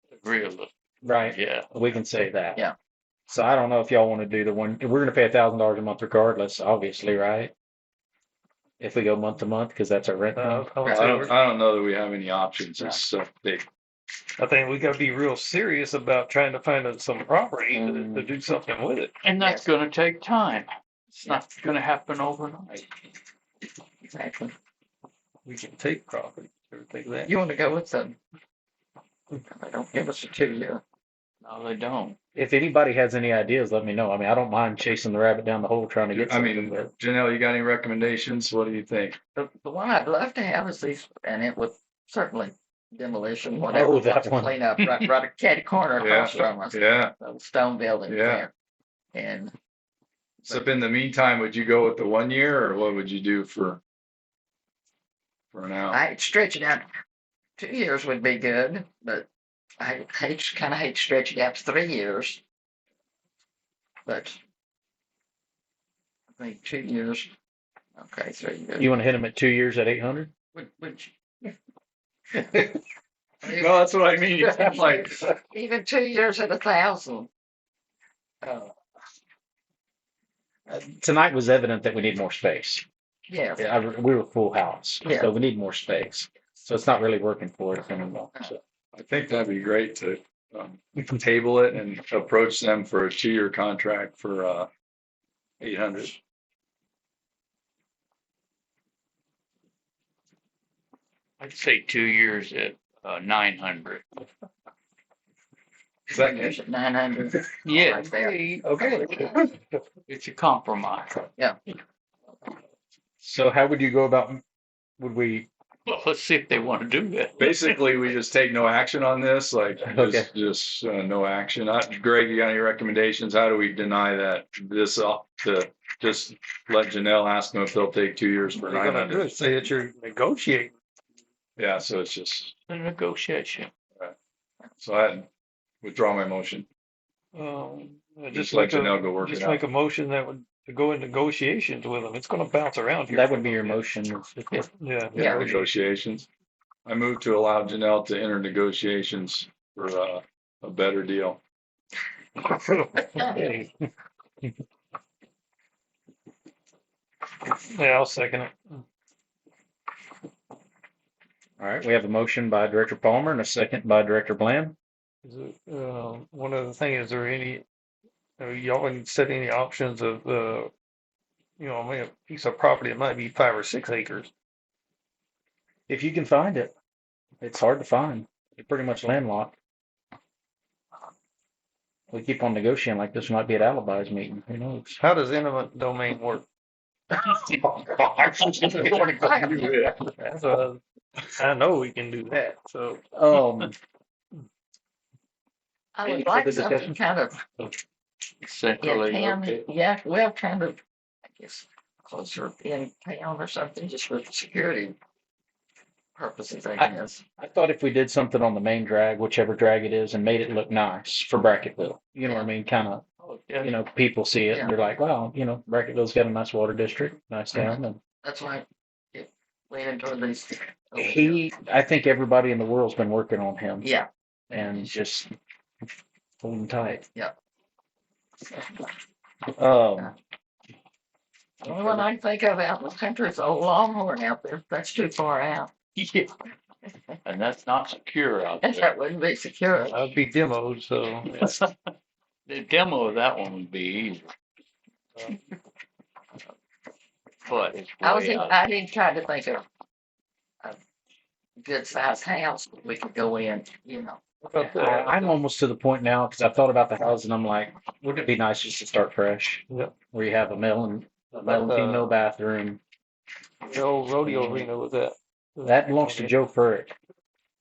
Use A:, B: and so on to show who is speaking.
A: Really?
B: Right.
A: Yeah.
B: We can say that.
C: Yeah.
B: So I don't know if y'all want to do the one, we're going to pay a thousand dollars a month regardless, obviously, right? If we go month to month, because that's our rent.
A: Uh,
B: month.
A: I would
D: I
A: say we're-
D: don't, I don't know that we have any options except they,
A: I think we gotta be real serious about trying to find us some property to, to do something with it.
E: And that's gonna take time. It's not gonna happen overnight.
C: Exactly.
A: We can take property, everything that.
C: You want to go with them? They don't give us a two-year.
E: No, they don't.
B: If anybody has any ideas, let me know. I mean, I don't mind chasing the rabbit down the hole trying to get
D: I
B: something,
D: mean,
B: but
D: Janelle, you got any recommendations? What do you think?
C: The, the one I'd love to have is these, and it would certainly demolition,
B: Oh,
C: whatever,
B: that
C: lots of
B: one.
C: cleanup, right, right at Cat Corner across from us,
D: Yeah.
C: those stone buildings
D: Yeah.
C: there. And
D: So in the meantime, would you go with the one year or what would you do for? For now?
C: I stretch it out, two years would be good, but I hate, kind of hate stretching out to three years. But I think two years, okay, three years.
B: you want to hit them at two years at eight hundred?
C: Would, would you-
D: No, that's what I mean. Like,
C: even two years at a thousand. Uh,
B: Uh, Tonight was evident that we need more space.
C: yes.
B: I, we were full house,
C: Yeah.
B: so we need more space. So it's not really working for us anymore. So-
D: I think that'd be great to um, table it and approach them for a two-year contract for uh eight hundred.
E: I'd say two years at, uh, nine hundred.
D: Second,
C: Nine hundred.
E: Yeah,
C: Right there.
E: okay. It's a compromise.
B: So how would you go about, would we,
E: Well, let's see if they wanna do that.
D: basically, we just take no action on this, like
B: Okay.
D: just just uh, no action. Uh, Greg, you got any recommendations? How do we deny that this up to just let Janelle ask them if they'll take two years for
A: We're
D: nine
A: gonna do
D: hundred?
A: it, say that you're negotiating.
D: Yeah, so it's just,
E: The negotiation.
D: so I withdraw my motion.
A: Um, I
D: Just
A: just
D: let
A: like
D: Janelle
A: a,
D: go work it
A: just make
D: out.
A: a motion that would, to go in negotiations with them. It's gonna bounce around here.
B: that would be your motion.
A: Yeah.
C: Yeah.
D: Negotiations. I move to allow Janelle to enter negotiations for uh, a better deal.
A: Yeah, I'll second it.
B: All right, we have a motion by Director Palmer and a second by Director Bland.
A: Is it, uh, one other thing, is there any, uh, y'all can set any options of, uh, you know, I mean, a piece of property, it might be five or six acres.
B: If you can find it, it's hard to find. You're pretty much landlocked. We keep on negotiating like this might be at Alibi's meeting. Who knows?
A: How does eminent domain work? That's what I I know we can do that, so.
B: Um,
C: I
B: Any
C: would like
B: further
C: something
B: discussion?
C: kind of,
E: Centrally.
C: in town,
E: located.
C: yeah, well, kind of, I guess, closer in town or something, just for security purposes, I
B: I-
C: guess.
B: I thought if we did something on the main drag, whichever drag it is, and made it look nice for Bracketville, you know what I mean? Kind of,
E: Oh,
B: you
E: yeah.
B: know, people see it and they're like, wow, you know, Bracketville's got a nice water district, nice town. And
C: That's why it leaning toward these.
B: he, I think everybody in the world's been working on him.
C: Yeah.
B: and just hold them tight.
C: Yep.
B: Um,
C: The only one I think of out in the country is old Longhorn out there. That's too far out.
E: Yeah. And that's not secure out there.
C: That wouldn't be secure.
A: That'd be demoed, so.
E: The demo of that one would be easy. But it's
C: I was,
E: way
C: in-
B: uh,
E: out.
C: I didn't try to think of a good sized house that we could go in, you know.
B: I- I'm almost to the point now because I thought about the house and I'm like, wouldn't it be nice just to start fresh?
A: Yep.
B: Where you have a mill and a
A: About the-
B: mill bathroom.
A: The old rodeo arena with Mm-hmm. that.
B: That belongs to Joe Furrick.